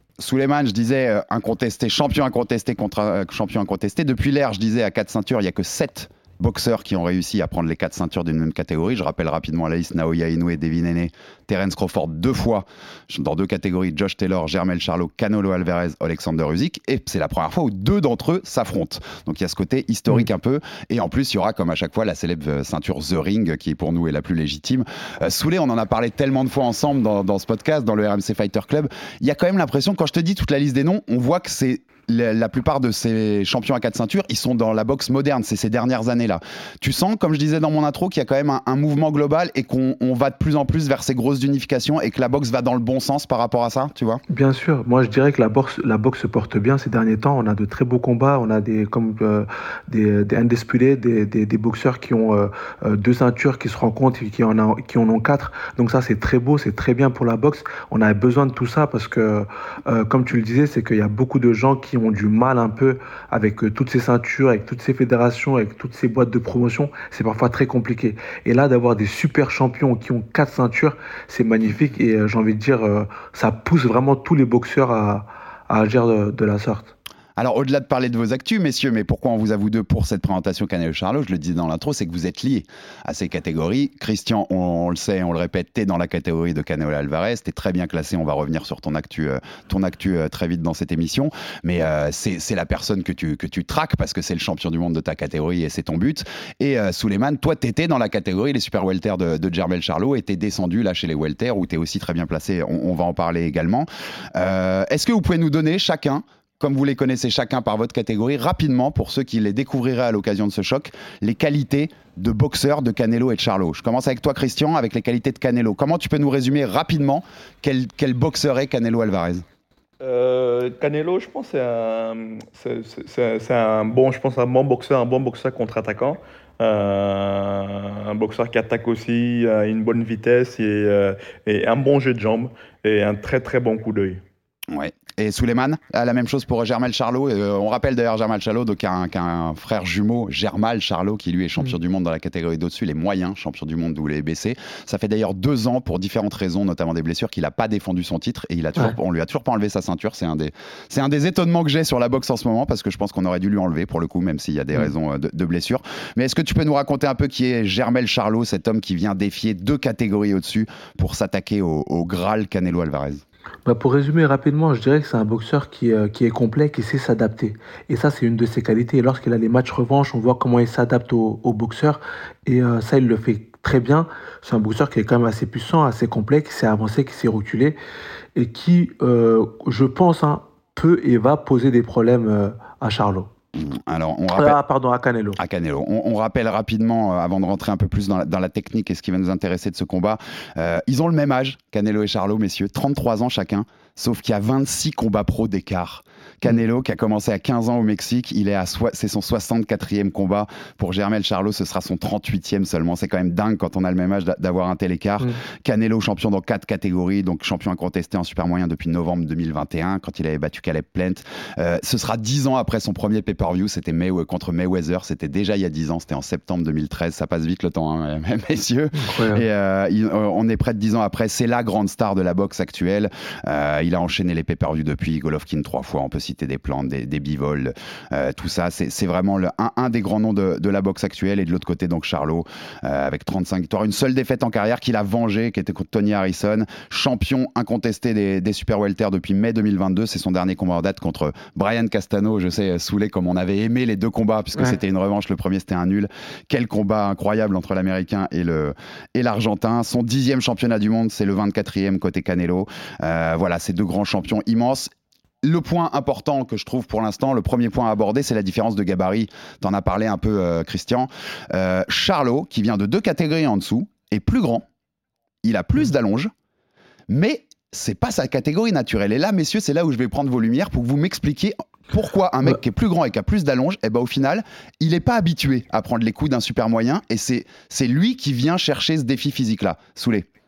Suleiman, je disais euh, incontesté, champion incontesté contre euh, champion incontesté. Depuis l'ère, je disais à quatre ceintures, il n'y a que sept boxeurs qui ont réussi à prendre les quatre ceintures d'une même catégorie. Je rappelle rapidement la liste Naoya Inoue, Devin Haney, Terence Crawford deux fois dans deux catégories Josh Taylor, Germel Charlot, Canolo Alvarez, Alexander Usyk. Et c'est la première fois où deux d'entre eux s'affrontent. Donc il y a ce côté historique mm. un peu. Et en plus, il y aura comme à chaque fois la célèbre ceinture The Ring qui pour nous est la plus légitime. Euh, Soulé, on en a parlé tellement de fois ensemble dans, dans ce podcast, dans le RMC Fighter Club. Il y a quand même l'impression, quand je te dis toute la liste des noms, on voit que c'est la, plupart de ces champions à quatre ceintures, ils sont dans la boxe moderne, c'est ces dernières années-là. Tu sens, comme je disais dans mon intro, qu'il y a quand même un, mouvement global et qu'on va de plus en plus vers ces grosses unifications et que la boxe va dans le bon sens par rapport à ça, tu vois? Bien sûr, moi je dirais que la boxe, se porte bien ces derniers temps. On a de très beaux combats, on a des comme euh, des, des boxeurs qui ont euh, euh, deux ceintures qui se rencontrent et qui en, qui en ont quatre. Donc ça c'est très beau, c'est très bien pour la boxe. On a besoin de tout ça parce que, comme tu le disais, c'est qu'il y a beaucoup de gens qui ont du mal un peu avec euh, toutes ces ceintures, avec toutes ces fédérations, avec toutes ces boîtes de promotion. C'est parfois très compliqué. Et là, d'avoir des super champions qui ont quatre ceintures, c'est magnifique. Et euh, j'ai envie de dire, euh, ça pousse vraiment tous les boxeurs à, agir de la sorte. Alors, au-delà de parler de vos actus, messieurs, mais pourquoi on vous a vous deux pour cette présentation Canelo Charlot Je le disais dans l'intro, c'est que vous êtes liés à ces catégories. Christian, on, le sait, on le répète, t'es dans la catégorie de Canelo Alvarez, t'es très bien classé. On va revenir sur ton actu, euh, ton actu euh, très vite dans cette émission. Mais euh, c'est la personne que tu, que tu traques parce que c'est le champion du monde de ta catégorie et c'est ton but. Et euh, Suleiman, toi, t'étais dans la catégorie les super welter de, de Jermel Charlot et t'es descendu là chez les welter où t'es aussi très bien placé. On, on va en parler également. Est-ce que vous pouvez nous donner chacun comme vous les connaissez chacun par votre catégorie, rapidement, pour ceux qui les découvriraient à l'occasion de ce choc, les qualités de boxeur de Canelo et de Charlot. Je commence avec toi, Christian, avec les qualités de Canelo. Comment tu peux nous résumer rapidement quel, quel boxeur est Canelo Alvarez? Euh, Canelo, je pense, c'est un, bon, je pense, un bon boxeur, un bon boxeur contre-attaquant. Euh, un boxeur qui attaque aussi à une bonne vitesse et, euh, et, un bon jeu de jambes et un très très bon coup d'œil. Ouais. Et Suleiman, la même chose pour Germal Charlot. Euh, on rappelle d'ailleurs Germal Charlot, donc un, un, frère jumeau, Germal Charlot, qui lui est champion mm. du monde dans la catégorie d'au-dessus, les moyens champion du monde WBC. Ça fait d'ailleurs deux ans, pour différentes raisons, notamment des blessures, qu'il n'a pas défendu son titre et il a toujours, on lui a toujours pas enlevé sa ceinture. C'est un des, c'est un des étonnements que j'ai sur la boxe en ce moment parce que je pense qu'on aurait dû lui enlever pour le coup, même s'il y a des mm. raisons euh, de, de blessures. Mais est-ce que tu peux nous raconter un peu qui est Germel Charlot, cet homme qui vient défier deux catégories au-dessus pour s'attaquer au, au Graal Canelo Alvarez? Bah pour résumer rapidement, je dirais que c'est un boxeur qui, euh, qui est complet, qui sait s'adapter. Et ça, c'est une de ses qualités. Et lorsqu'il a les matchs revanche, on voit comment il s'adapte au, boxeur. Et euh, ça, il le fait très bien. C'est un boxeur qui est quand même assez puissant, assez complet, qui sait avancer, qui sait reculer. Et qui, euh, je pense, hein, peut et va poser des problèmes à Charlot. Alors, on rappelle... Ah, pardon, à Canelo. À Canelo. On, rappelle rapidement, euh, avant de rentrer un peu plus dans la, technique et ce qui va nous intéresser de ce combat, euh, ils ont le même âge, Canelo et Charlot, messieurs, 33 ans chacun, sauf qu'il y a 26 combats pro d'écart. Canelo, qui a commencé à 15 ans au Mexique, il est à c'est son 64e combat. Pour Germel Charlot, ce sera son 38e seulement. C'est quand même dingue quand on a le même âge d'avoir un tel écart. Mm. Canelo, champion dans quatre catégories, donc champion incontesté en super moyen depuis novembre 2021, quand il avait battu Caleb Plant. Euh, ce sera 10 ans après son premier pay-per-view, c'était May contre Mayweather. C'était déjà il y a 10 ans, c'était en septembre 2013. Ça passe vite le temps, hein, messieurs. Et euh, euh, on est près de 10 ans après. C'est la grande star de la boxe actuelle. il a enchaîné les pay-per-view depuis Golovkin trois fois. On peut citer des plantes, des, des bivoles, euh, tout ça. C'est vraiment le, un, des grands noms de, la boxe actuelle. Et de l'autre côté, donc Charlot, euh, avec 35 victoires. Une seule défaite en carrière qu'il a vengée, qui était contre Tony Harrison, champion incontesté des, des Super Welter depuis mai 2022. C'est son dernier combat en date contre Brian Castano. Je sais, Soulé, comme on avait aimé les deux combats, puisque c'était une revanche. Le premier, c'était un nul. Quel combat incroyable entre l'Américain et l'Argentin. Et Son dixième championnat du monde, c'est le 24e côté Canelo. Euh, voilà, ces deux grands champions immenses le point important que je trouve pour l'instant, le premier point à aborder, c'est la différence de gabarit. Tu en as parlé un peu, euh, Christian. Euh, Charlot, qui vient de deux catégories en dessous, est plus grand. Il a plus d'allonge, mais c'est pas sa catégorie naturelle. Et là, messieurs, c'est là où je vais prendre vos lumières pour que vous m'expliquiez pourquoi un mec qui est plus grand et qui a plus d'allonge, eh ben au final, il n'est pas habitué à prendre les coups d'un super moyen et c'est lui qui vient chercher ce défi physique-là. Soulé.